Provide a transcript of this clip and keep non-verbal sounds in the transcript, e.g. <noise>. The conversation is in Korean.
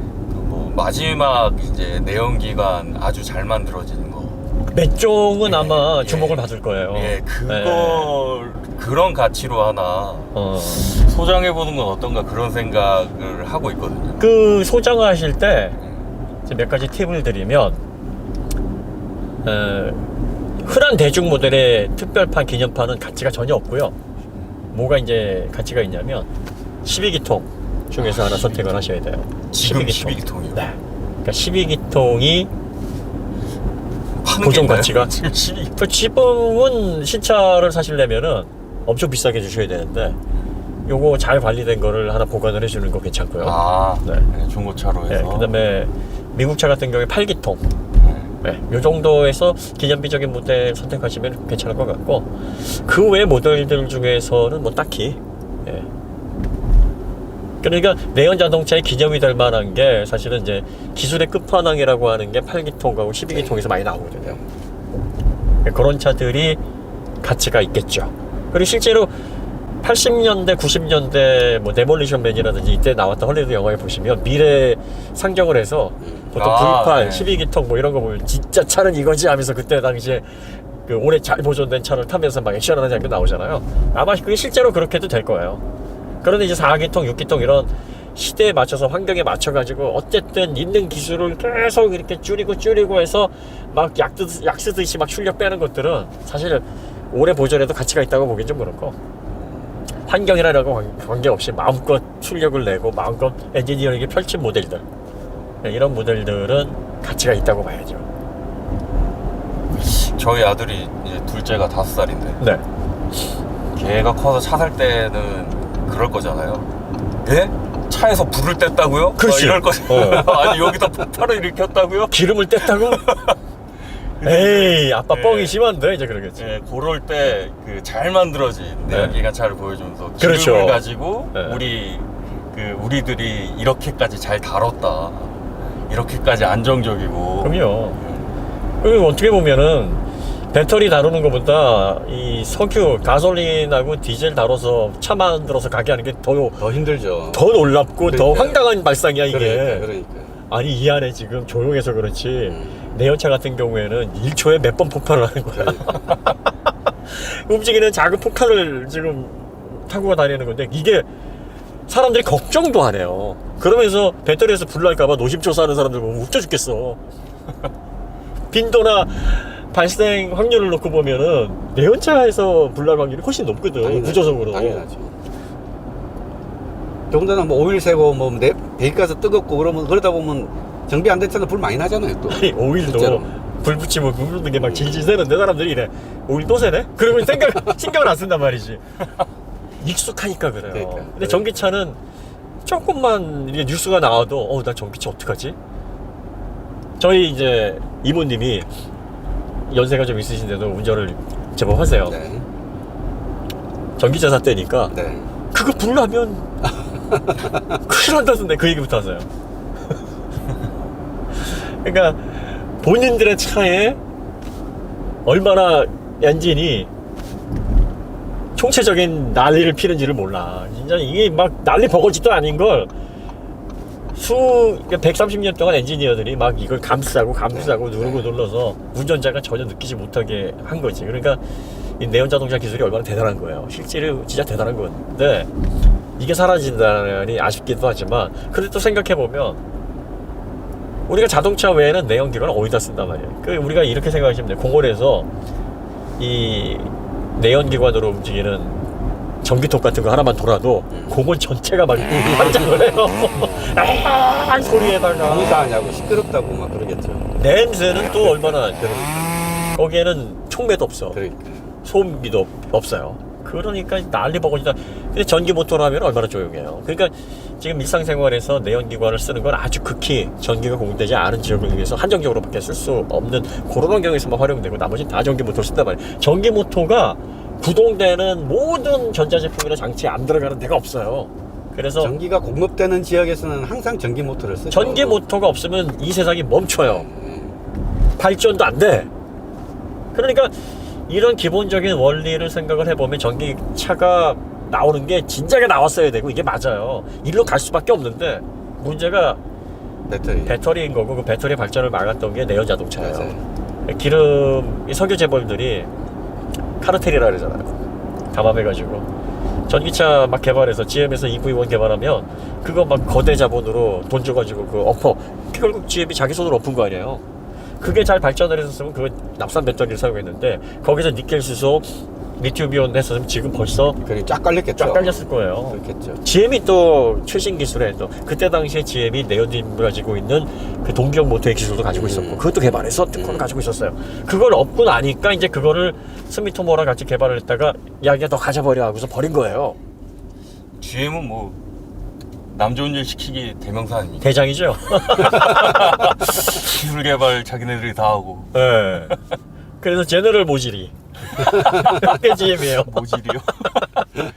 뭐 마지막 이제 내연기관 아주 잘 만들어진 거. 몇 종은 예, 아마 예. 주목을 받을 거예요. 예, 네. 그걸 그런 가치로 하나 어. 소장해 보는 건 어떤가 그런 생각을 하고 있거든요. 그 소장하실 때 몇 가지 팁을 드리면 어, 흔한 대중 모델의 특별판 기념판은 가치가 전혀 없고요. 뭐가 이제 가치가 있냐면 12기통 중에서 하나 선택을 하셔야 돼요. 지금 12기통. 12기통이요. 네. 그러니까 12기통이 파는 고정? 가치가 지금 12. 그 지금은 신차를 사시려면은 엄청 비싸게 주셔야 되는데 요거 잘 관리된 거를 하나 보관을 해주는 거 괜찮고요. 아, 네. 네, 중고차로 네, 해서. 그다음에 미국 차 같은 경우에 8기통. 네, 요 정도에서 기념비적인 모델 선택하시면 괜찮을 것 같고 그 외 모델들 중에서는 뭐 딱히 예. 그러니까 내연 자동차의 기념이 될 만한 게 사실은 이제 기술의 끝판왕이라고 하는 게 8기통하고 12기통에서 많이 나오거든요. 그런 차들이 가치가 있겠죠. 그리고 실제로 80년대, 90년대 뭐 데몰리션 맨이라든지 이때 나왔던 헐리우드 영화에 보시면 미래 상정을 해서 보통 아, V8, 네. 12기통 뭐 이런 거 보면 진짜 차는 이거지 하면서 그때 당시에 그 오래 잘 보존된 차를 타면서 막 액션하는 장면 나오잖아요. 아마 그게 실제로 그렇게도 될 거예요. 그런데 이제 4기통, 6기통 이런 시대에 맞춰서 환경에 맞춰가지고 어쨌든 있는 기술을 계속 이렇게 줄이고 줄이고 해서 막 약, 드, 약 쓰듯이 막 출력 빼는 것들은 사실 오래 보존해도 가치가 있다고 보긴 좀 그렇고 환경이라고 관- 관계없이 마음껏 출력을 내고 마음껏 엔지니어링이 펼친 모델들 네, 이런 모델들은 가치가 있다고 봐야죠. 저희 아들이 이제 둘째가 다섯 살인데 네. 걔가 커서 차 살 때는 그럴 거잖아요. 예? 차에서 불을 뗐다고요? 그렇지. 막 이럴 거죠. 어. <laughs> 아니 여기다 폭발을 일으켰다고요? 기름을 뗐다고? <laughs> 에이 아빠 네. 뻥이 심한데 이제 그러겠지. 예, 그럴 때 그 잘 만들어진 네. 내연기관 차를 보여주면서 기름을 그렇죠. 가지고 네. 우리 그 우리들이 이렇게까지 잘 다뤘다. 이렇게까지 안정적이고. 그럼요. 그 어떻게 보면은 배터리 다루는 것보다 이 석유, 가솔린하고 디젤 다뤄서 차 만들어서 가게 하는 게더 더 힘들죠. 더 놀랍고 더 그러니까요. 황당한 발상이야 이게. 그러니까, 그러니까. 아니 이 안에 지금 조용해서 그렇지 음. 내연차 같은 경우에는 1초에 몇 번 폭발을 하는 거야. <laughs> 움직이는 작은 폭탄을 지금 타고 다니는 건데 이게 사람들이 걱정도 안 해요. 그러면서 배터리에서 불날까봐 노심초사 하는 사람들 보면 웃겨 죽겠어. <laughs> 빈도나 발생 확률을 놓고 보면은 내연차에서 불날 확률이 훨씬 높거든. 당연하죠. 구조적으로. 당연하죠. 더군다나 뭐 오일 새고 뭐 내, 배기가스 뜨겁고 그러면 그러다 보면 정비 안된 차는 불 많이 나잖아요 또. 아니 오일도 실제로. 불 붙이면 불 붙는 게 막 질질 새는데 사람들이 이래 오일 또 새네? 그러면 생각 <laughs> 신경을 안 쓴단 말이지 익숙하니까 그래요 그러니까. 근데 전기차는 조금만 이게 뉴스가 나와도 어나 전기차 어떡하지? 저희 이제 이모님이 연세가 좀 있으신데도 운전을 제법 하세요 네. 전기차 샀다니까 네. 그거 불나면 <laughs> 큰일 난다던데 그 얘기부터 하세요. 그러니까 본인들의 차에 얼마나 엔진이 총체적인 난리를 피는지를 몰라. 진짜 이게 막 난리 버거지도 아닌 걸 수, 130년 동안 엔지니어들이 막 이걸 감싸고 감싸고 누르고 눌러서 운전자가 전혀 느끼지 못하게 한 거지. 그러니까 이 내연 자동차 기술이 얼마나 대단한 거예요. 실제로 진짜 대단한 건데 이게 사라진다니 아쉽기도 하지만 그래도 또 생각해 보면 우리가 자동차 외에는 내연기관을 어디다 쓴단 말이에요. 그 우리가 이렇게 생각하시면 돼요. 공원에서 이 내연기관으로 움직이는 전기톱 같은 거 하나만 돌아도 공원 전체가 막 환장을 해요. <laughs> 아, 소리에다가 공사하냐고 시끄럽다고 막 그러겠죠. 냄새는 또 얼마나 그러니까. 거기에는 촉매도 없어. 그러니까. 소음기도 없어요. 그러니까 난리 버거지다. 근데 전기 모터로 하면 얼마나 조용해요. 그러니까 지금 일상생활에서 내연기관을 쓰는 건 아주 극히 전기가 공급되지 않은 지역을 위해서 한정적으로밖에 쓸 수 없는 그런 환경에서만 활용되고 나머지는 다 전기 모터를 쓴단 말이에요. 전기 모터가 구동되는 모든 전자제품이나 장치에 안 들어가는 데가 없어요. 그래서 전기가 공급되는 지역에서는 항상 전기 모터를 쓰죠. 전기 모터가 없으면 이 세상이 멈춰요. 네. 발전도 안 돼. 그러니까 이런 기본적인 원리를 생각을 해보면 전기차가 나오는 게 진작에 나왔어야 되고 이게 맞아요. 일로 갈 수밖에 없는데 문제가 배터리. 배터리인 거고 그 배터리 발전을 막았던 게 내연 자동차예요. 맞아요. 기름 이 석유 재벌들이 카르텔이라 그러잖아요. 담합해가지고 전기차 막 개발해서 GM에서 EV1 개발하면 그거 막 거대 자본으로 돈 줘가지고 그 엎어 결국 GM이 자기 손으로 엎은 거 아니에요. 그게 잘 발전을 했었으면 그 납산 배터리를 사용했는데 거기서 니켈 수소 리튬이온 했었으면 지금 벌써 그게 쫙 깔렸겠죠. 쫙 깔렸을 거예요. 그렇겠죠. GM이 또 최신 기술에 또 그때 당시에 GM이 네오딘을 가지고 있는 그 동경 모터의 기술도 가지고 있었고 음. 그것도 개발해서 특허를 음. 가지고 있었어요. 그걸 얻고 나니까 이제 그거를 스미토모랑 같이 개발을 했다가 야기가 너 가져버려 하고서 버린 거예요. GM은 뭐 남 좋은 일 시키기 대명사 아닙니까? 대장이죠. <laughs> 기술 개발 자기네들이 다 하고 예. 그래서 제너럴 모질이 <laughs> 그게 GM이에요. 모질이요.